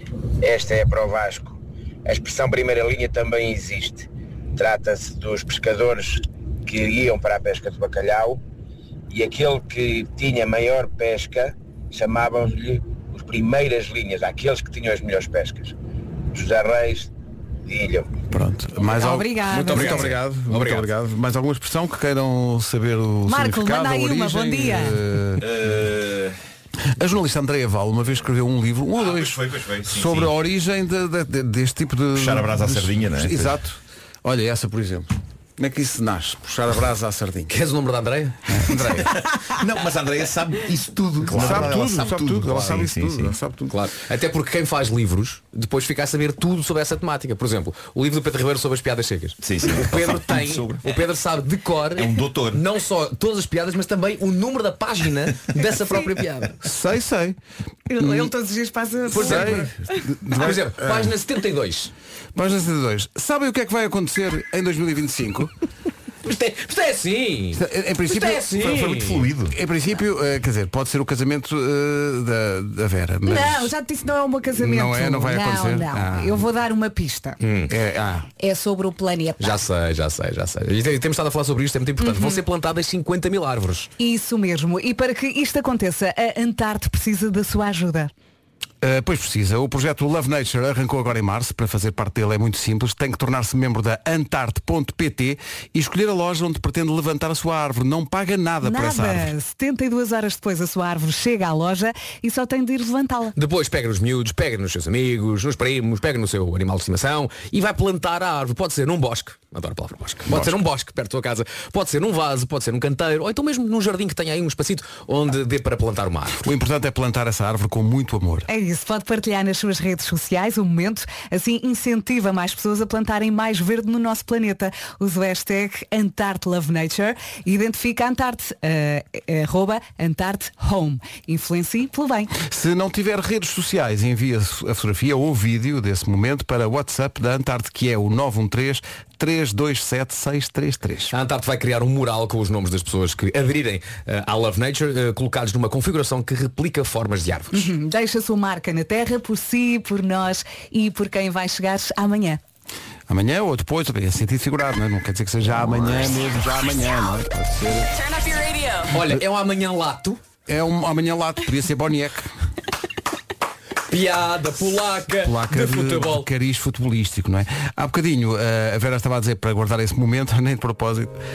Esta é para o Vasco. A expressão primeira linha também existe. Trata-se dos pescadores que iam para a pesca de bacalhau e aquele que tinha maior pesca chamavam-lhe os primeiras linhas, aqueles que tinham as melhores pescas. José Reis de Ilham. Pronto. Mais al- Obrigada. Muito obrigado. Muito obrigado. Muito Obrigado. obrigado. Mais alguma expressão que queiram saber o Marco, significado, manda aí a origem? uma. Bom dia. eh, A jornalista Andreia Val uma vez escreveu um livro, um ou dois, Ah, pois foi, pois foi. Sim, sobre sim. a origem de- de- de- deste tipo de. Puxar a brasa à de- sardinha, não é? Exato. Olha, essa por exemplo. Como é que isso nasce? Puxar a brasa à sardinha. Queres o número da Andreia? Andréia. Não, mas a Andréia sabe isso tudo. Claro, sabe ela tudo, sabe, sabe tudo, ela claro. sabe isso Sim, tudo, sim, sim. ela sabe tudo. Claro. Até porque quem faz livros depois fica a saber tudo sobre essa temática. Por exemplo, o livro do Pedro Ribeiro sobre as piadas secas. Sim, sim. O Pedro Sabe tudo tem, sobre. o Pedro sabe de cor, É um doutor. não só todas as piadas, mas também o número da página dessa própria piada. Sei, sei. é. Ele, ele todos os dias passa. Por exemplo, Sei. por exemplo Ah. página 72. Página 72. Sabem o que é que vai acontecer em 2025? Isto é, isto é assim. Em- Em princípio, Isto é assim. foi- foi muito Fluido. Em princípio, eh, quer dizer, pode ser o casamento eh, da, da Vera. Mas Não, já te disse, não é um meu casamento. Não é? Não vai acontecer? Não, Ah. Eu vou dar uma pista. É, ah, É sobre o planeta. Já sei, já sei, já sei. E te- temos estado a falar sobre isto, é muito Uhum. importante. Vão ser plantadas 50 mil árvores. Isso mesmo. E para que isto aconteça, a Antarte precisa da sua ajuda. eh, pois precisa. O projeto Love Nature arrancou agora em março. Para fazer parte dele é muito simples. Tem que tornar-se membro da Antarte.pt e escolher a loja onde pretende levantar a sua árvore. Não paga nada, por essa árvore. Nada. 72 horas depois a sua árvore chega à loja e só tem de ir levantá-la. Depois pega nos miúdos, pega nos seus amigos, nos primos, pega no seu animal de estimação e vai plantar a árvore. Pode ser num bosque, adoro a palavra bosque. Pode ser num bosque perto da tua casa, pode ser num vaso, pode ser num canteiro, ou então mesmo num jardim que tenha aí um espacito onde dê para plantar uma árvore. O importante é plantar essa árvore com muito amor. É isso, pode partilhar nas suas redes sociais o momento, assim incentiva mais pessoas a plantarem mais verde no nosso planeta. Usa o hashtag Antarte Love Nature e identifica a Antarte, eh, eh, arroba Antarte Home. Influencie pelo bem. Se não tiver redes sociais, envia a fotografia ou o vídeo desse momento para o WhatsApp da Antarte, que é o 913 327 633. A Antarte vai criar um mural com os nomes das pessoas que aderirem eh, à Love Nature, eh, colocados numa configuração que replica formas de árvores. Hum, Deixa a sua marca na terra por si, por nós e por quem vai chegar amanhã. Amanhã ou depois, bem, é sentido figurado, não, é? não quer dizer que seja amanhã é. mesmo, já amanhã, não é? Pode ser. Olha, é um amanhã lato, É um amanhã lá, podia ser Boniek. piada polaca, Placa de futebol. de cariz futebolístico, não é? Há bocadinho eh, a Vera estava a dizer para guardar esse momento, nem de propósito.